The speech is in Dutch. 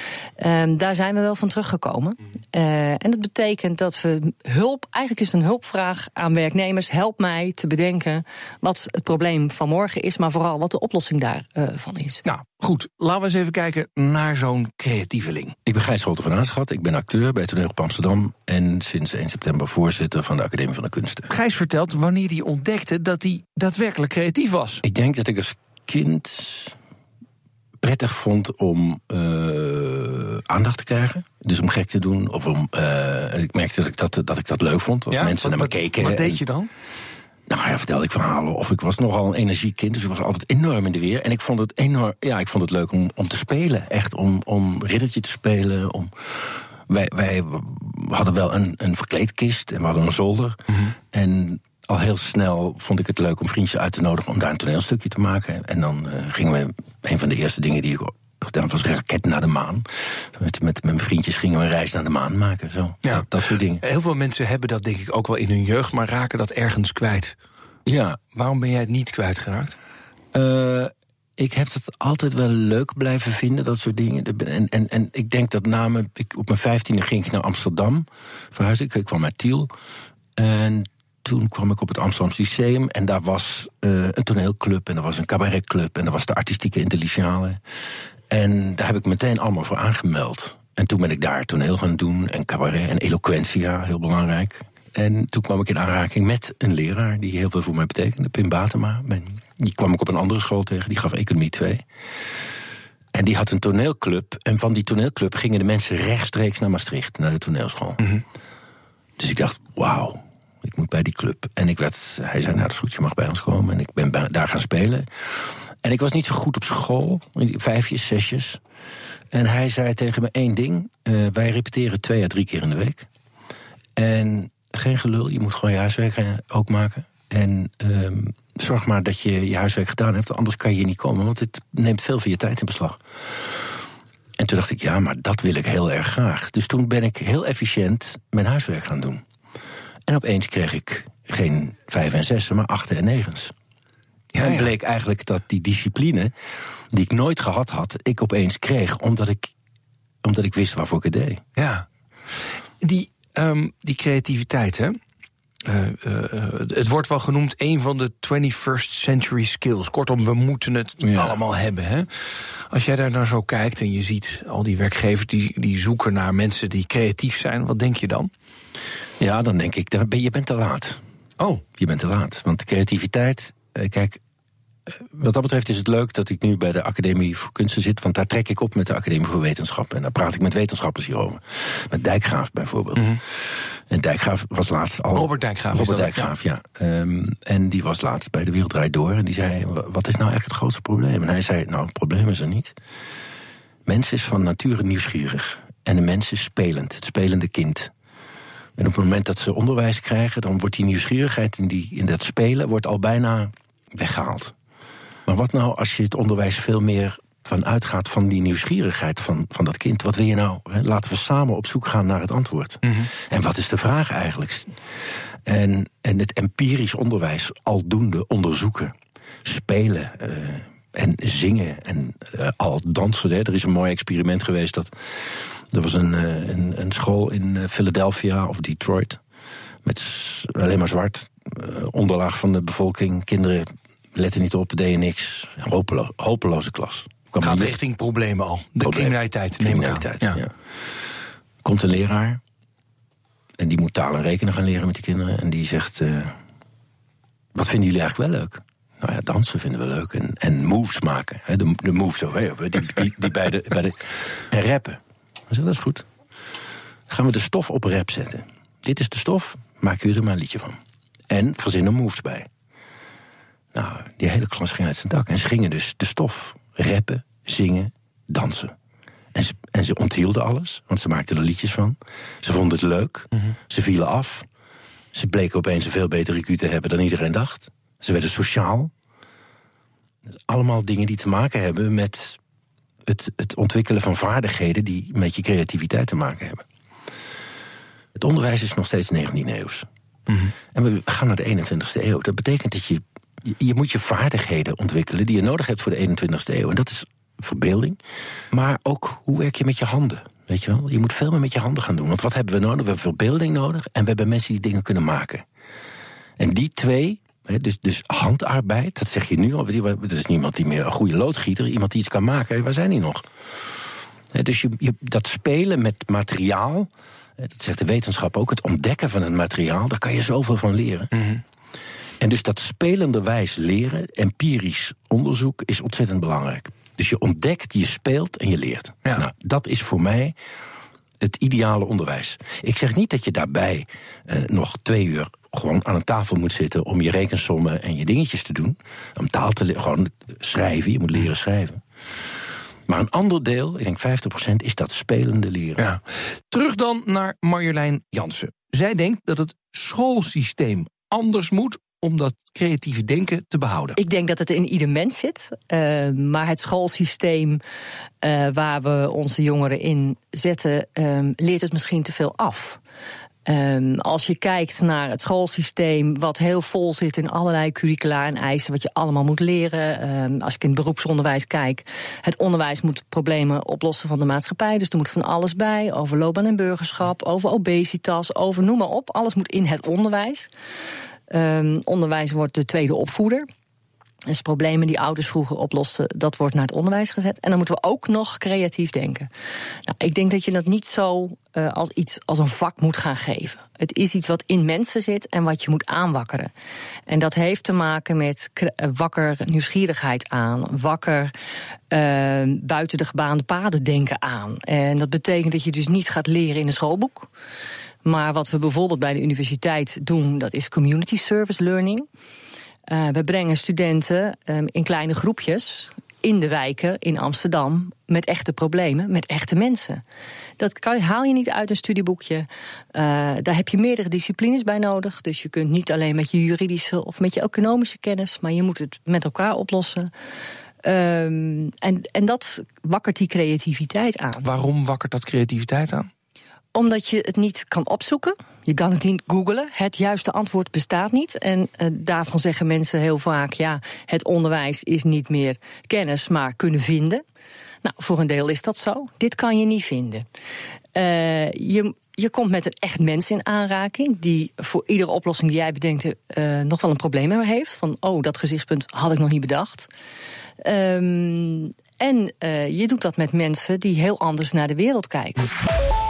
Uh, daar zijn we wel van teruggekomen. En dat betekent dat we hulp, eigenlijk is het een hulpvraag aan werknemers. Help mij te bedenken wat het probleem van morgen is, maar vooral wat de oplossing daarvan is. Nou, goed. Laten we eens even kijken naar zo'n creatieveling. Ik ben Gijs Scholte van Aanschat. Ik ben acteur bij Toneel op Amsterdam en sinds 1 september voorzitter van de Academie van de Kunsten. Gijs vertelt wanneer hij ontdekte dat hij daadwerkelijk creatief was. Ik denk dat ik als kind prettig vond om uh, aandacht te krijgen. Dus om gek te doen. Of om, uh, ik merkte dat ik dat, dat ik dat leuk vond. Als mensen naar me keken. Wat deed je dan? Nou ja, vertelde ik verhalen. Of ik was nogal een energiekind, dus ik was altijd enorm in de weer. En ik vond het enorm, ja, ik vond het leuk om, om te spelen. Echt om, om riddertje te spelen. Om, wij, wij hadden wel een, een verkleedkist en we hadden een zolder. Mhm. En al heel snel vond ik het leuk om vriendjes uit te nodigen om daar een toneelstukje te maken. En dan uh, gingen we, een van de eerste dingen die ik gedaan was raket naar de maan. Met, met, mijn vriendjes gingen we een reis naar de maan maken. Zo. Ja. Dat, soort dingen. Heel veel mensen hebben dat denk ik ook wel in hun jeugd, maar raken dat ergens kwijt. Ja. Waarom ben jij het niet kwijtgeraakt? Uh, ik heb het altijd wel leuk blijven vinden, dat soort dingen. En, en, en ik denk dat na ik, op mijn vijftiende ging ik naar Amsterdam verhuizen. Ik, ik kwam uit Tiel. En toen kwam ik op het Amsterdam Lyceum en daar was uh, een toneelclub en er was een cabaretclub en er was de artistieke intelligale. En daar heb ik meteen allemaal voor aangemeld. En toen ben ik daar toneel gaan doen en cabaret en eloquentia, heel belangrijk. En toen kwam ik in aanraking met een leraar die heel veel voor mij betekende, Pim Batema. Die kwam ik op een andere school tegen, die gaf Economie 2. En die had een toneelclub. En van die toneelclub gingen de mensen rechtstreeks naar Maastricht, naar de toneelschool. Mhm. Dus ik dacht, wauw, ik moet bij die club. En ik werd, hij zei, nou dat is goed, je mag bij ons komen. En ik ben daar gaan spelen. En ik was niet zo goed op school, vijfjes, zesjes. En hij zei tegen me één ding, uh, wij repeteren twee à drie keer in de week. En geen gelul, je moet gewoon je huiswerk eh, ook maken. En um, zorg maar dat je je huiswerk gedaan hebt, anders kan je hier niet komen, want het neemt veel van je tijd in beslag. En toen dacht ik, ja, maar dat wil ik heel erg graag. Dus toen ben ik heel efficiënt mijn huiswerk gaan doen. En opeens kreeg ik geen vijf en zes, maar achten en negens. Ja, en bleek eigenlijk dat die discipline, die ik nooit gehad had, ik opeens kreeg, omdat ik, omdat ik wist waarvoor ik het deed. Ja. Die, um, die creativiteit, hè? Uh, uh, het wordt wel genoemd een van de 21st century skills. Kortom, we moeten het allemaal hebben. Hè? Als jij daar nou zo kijkt en je ziet al die werkgevers die, die zoeken naar mensen die creatief zijn, wat denk je dan? Ja, dan denk ik, je bent te laat. Oh. Je bent te laat. Want creativiteit, kijk, eh, wat dat betreft is het leuk dat ik nu bij de Academie voor Kunsten zit. Want daar trek ik op met de Academie voor Wetenschappen. En daar praat ik met wetenschappers hierover. Met Dijkgraaf bijvoorbeeld. Mhm. En Dijkgraaf was laatst al. Robert Dijkgraaf. Robert Dijkgraaf, ja. Um, en die was laatst bij de Wereld Door. En die zei: Wat is nou eigenlijk het grootste probleem? En hij zei: Nou, het probleem is er niet. Mens is van nature nieuwsgierig. En de mens is spelend, het spelende kind. En op het moment dat ze onderwijs krijgen, dan wordt die nieuwsgierigheid in, die, in dat spelen wordt al bijna weggehaald. Maar wat nou als je het onderwijs veel meer van uitgaat van die nieuwsgierigheid van, van dat kind. Wat wil je nou? Laten we samen op zoek gaan naar het antwoord. En wat is de vraag eigenlijk? En, en het empirisch onderwijs aldoende onderzoeken, spelen eh, en zingen en eh, al dansen. Hè. Er is een mooi experiment geweest. Dat, er was een, eh, een, een school in Philadelphia of Detroit. Met alleen maar zwart. onderlaag van de bevolking. Kinderen letten niet op, deden niks. Hopelo hopeloze klas. Kwam Gaat richting problemen al. De criminaliteit. Criminaliteit, ja. Komt een leraar. En die moet taal en rekenen gaan leren met die kinderen. En die zegt: eh, Wat vinden jullie eigenlijk wel leuk? Nou ja, dansen vinden we leuk. En, en moves maken. Hè, de, de moves. Hè, die, die, die bij de, bij de, en rappen. Hij zegt: Dat is goed. Dan gaan we de stof op rap zetten. Dit is de stof, maak jullie er maar een liedje van. En verzin er moves bij. Nou, die hele klas ging uit zijn dak. En ze gingen dus de stof rappen, zingen, dansen. En ze, en ze onthielden alles, want ze maakten er liedjes van. Ze vonden het leuk. Ze vielen af. Ze bleken opeens een veel betere IQ te hebben dan iedereen dacht. Ze werden sociaal. Allemaal dingen die te maken hebben met het, het ontwikkelen van vaardigheden die met je creativiteit te maken hebben. Het onderwijs is nog steeds 19e eeuws. En we gaan naar de 21ste eeuw. Dat betekent dat je, je, moet je vaardigheden ontwikkelen die je nodig hebt voor de 21ste eeuw. En dat is verbeelding. Maar ook hoe werk je met je handen? Weet je wel? Je moet veel meer met je handen gaan doen. Want wat hebben we nodig? We hebben verbeelding nodig en we hebben mensen die dingen kunnen maken. En die twee, dus, dus handarbeid, dat zeg je nu al. Er is niemand die meer een goede loodgieter, iemand die iets kan maken. Waar zijn die nog? Dus je, dat spelen met materiaal, dat zegt de wetenschap ook, het ontdekken van het materiaal, daar kan je zoveel van leren. En dus dat spelenderwijs leren, empirisch onderzoek, is ontzettend belangrijk. Dus je ontdekt, je speelt en je leert. Ja. Nou, dat is voor mij het ideale onderwijs. Ik zeg niet dat je daarbij eh, nog twee uur gewoon aan een tafel moet zitten om je rekensommen en je dingetjes te doen. Om taal te leren, gewoon schrijven, je moet leren schrijven. Maar een ander deel, ik denk 50%, is dat spelende leren. Ja. Terug dan naar Marjolein Jansen. Zij denkt dat het schoolsysteem anders moet om dat creatieve denken te behouden. Ik denk dat het in ieder mens zit. eh, maar het schoolsysteem eh, waar we onze jongeren in zetten, eh, leert het misschien te veel af. Ehm, als je kijkt naar het schoolsysteem, wat heel vol zit in allerlei curricula en eisen, wat je allemaal moet leren. Ehm, als ik in het beroepsonderwijs kijk, het onderwijs moet problemen oplossen van de maatschappij. Dus er moet van alles bij, over loopbaan en burgerschap, over obesitas, over noem maar op. Alles moet in het onderwijs. Ehm, onderwijs wordt de tweede opvoeder. Dus problemen die ouders vroeger oplosten, dat wordt naar het onderwijs gezet. En dan moeten we ook nog creatief denken. Nou, ik denk dat je dat niet zo uh, als iets als een vak moet gaan geven. Het is iets wat in mensen zit en wat je moet aanwakkeren. En dat heeft te maken met wakker nieuwsgierigheid aan, wakker uh, buiten de gebaande paden denken aan. En dat betekent dat je dus niet gaat leren in een schoolboek. Maar wat we bijvoorbeeld bij de universiteit doen, dat is community service learning. Uh, we brengen studenten um, in kleine groepjes in de wijken in Amsterdam met echte problemen, met echte mensen. Dat haal je niet uit een studieboekje. Uh, daar heb je meerdere disciplines bij nodig. Dus je kunt niet alleen met je juridische of met je economische kennis, maar je moet het met elkaar oplossen. Um, en, en dat wakkert die creativiteit aan. Waarom wakkert dat creativiteit aan? Omdat je het niet kan opzoeken. Je kan het niet googlen. Het juiste antwoord bestaat niet. En uh, daarvan zeggen mensen heel vaak: ja, het onderwijs is niet meer kennis, maar kunnen vinden. Nou, voor een deel is dat zo. Dit kan je niet vinden. Uh, je, je komt met een echt mens in aanraking. die voor iedere oplossing die jij bedenkt. Uh, nog wel een probleem heeft. Van: oh, dat gezichtspunt had ik nog niet bedacht. Um, en je doet dat met mensen die heel anders naar de wereld kijken.